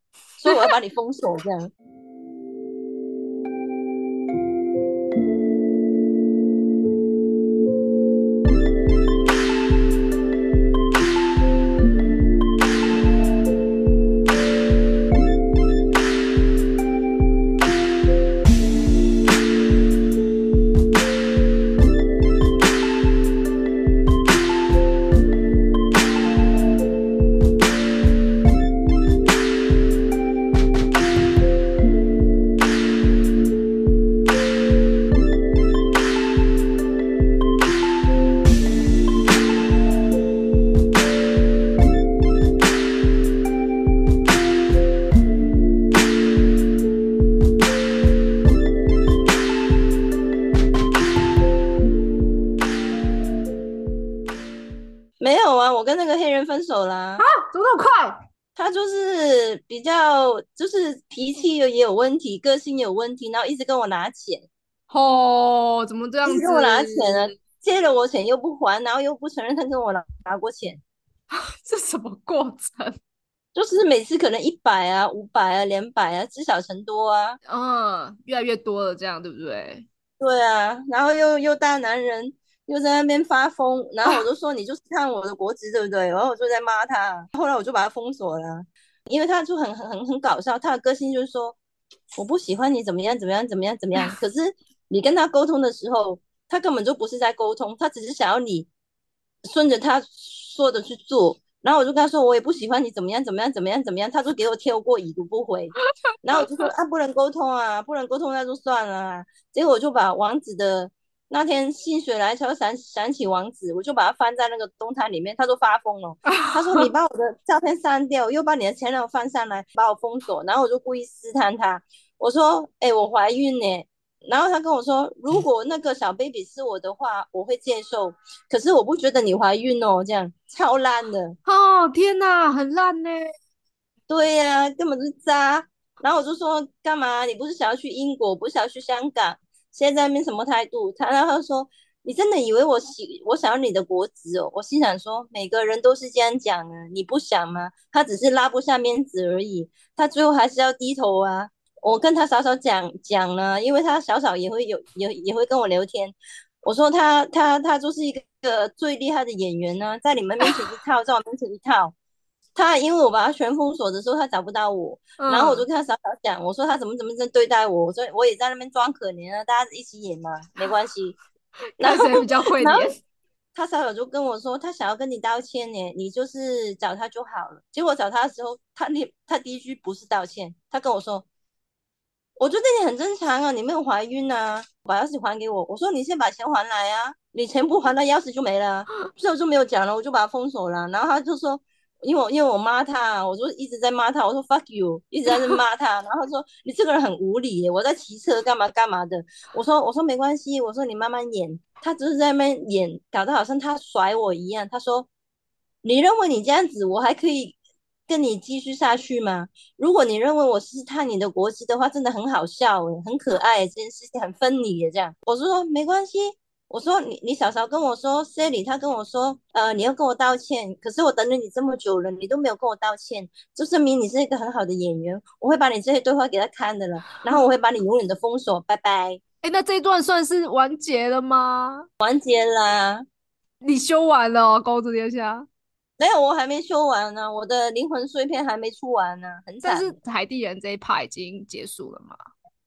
所以我要把你封锁这样。脾气也有问题，个性也有问题，然后一直跟我拿钱，哦，怎么这样子？跟我拿钱啊，借了我钱又不还，然后又不承认他跟我拿拿过钱，这什么过程？就是每次可能一百啊、五百啊、两百啊，积少成多啊。嗯，越来越多了，这样对不对？对啊，然后又又大男人，又在那边发疯，然后我就说你就是看我的国籍对不对？然后我就在骂他，后来我就把他封锁了，因为他就很很很很搞笑，他的个性就是说我不喜欢你怎么样怎么样怎么样怎么样，可是你跟他沟通的时候，他根本就不是在沟通，他只是想要你顺着他说的去做。然后我就跟他说，我也不喜欢你怎么样怎么样怎么样怎么样，他就给我跳过，已读不回。然后我就说啊，不能沟通啊，不能沟通那就算了啊。结果我就把王子的那天心血来潮想想起王子，我就把它翻在那个动态里面，他都发疯了。他说你 把我的照片删掉，又把你的前男友放上来，把我封锁。然后我就故意试探他，我说，哎，我怀孕呢。然后他跟我说，如果那个小 baby 是我的话，我会接受。可是我不觉得你怀孕哦，这样超烂的。哦，天哪，很烂呢。对呀、根本就是渣。然后我就说，干嘛？你不是想要去英国，不是想要去香港？现在在那边什么态度？他然后说，你真的以为我喜我想要你的国籍哦？我心想说，每个人都是这样讲啊，你不想吗？他只是拉不下面子而已，他最后还是要低头啊。我跟他嫂嫂讲讲了，因为他嫂嫂也会有也也会跟我聊天。我说他他他就是一个最厉害的演员呢，在你们面前一套，在我面前一套。他因为我把他全封锁的时候，他找不到我，嗯然后我就跟他小小讲，我说他怎么怎么在对待我，我说我也在那边装可怜啊，大家一起演嘛，没关系。然后看谁比较会演。他小小就跟我说，他想要跟你道歉呢，你就是找他就好了。结果找他的时候，他那他第一句不是道歉，他跟我说，我觉得你很正常啊，你没有怀孕啊，把钥匙还给我。我说你先把钱还来啊，你钱不还，那钥匙就没了啊。所以我就没有讲了，我就把他封锁了。然后他就说，因为我因为我骂他，我就一直在骂他，我说 fuck you，一直在那骂他。然后他说你这个人很无理，我在骑车干嘛干嘛的。我说我说没关系，我说你慢慢演。他只是在那边演，搞得好像他甩我一样。他说你认为你这样子，我还可以跟你继续下去吗？如果你认为我试探你的国籍的话，真的很好笑诶，很可爱，这件事情很分离的这样。我说没关系，我说你你嫂嫂跟我说，Sally 她跟我说，呃，你要跟我道歉，可是我等了你这么久了，你都没有跟我道歉，就证明你是一个很好的演员。我会把你这些对话给他看的了，然后我会把你永远的封锁，拜拜，哎，那这一段算是完结了吗？完结啦。你修完了哦，公主殿下。没有，我还没修完呢，我的灵魂碎片还没出完呢，很惨，但是海地人这一趴已经结束了嘛？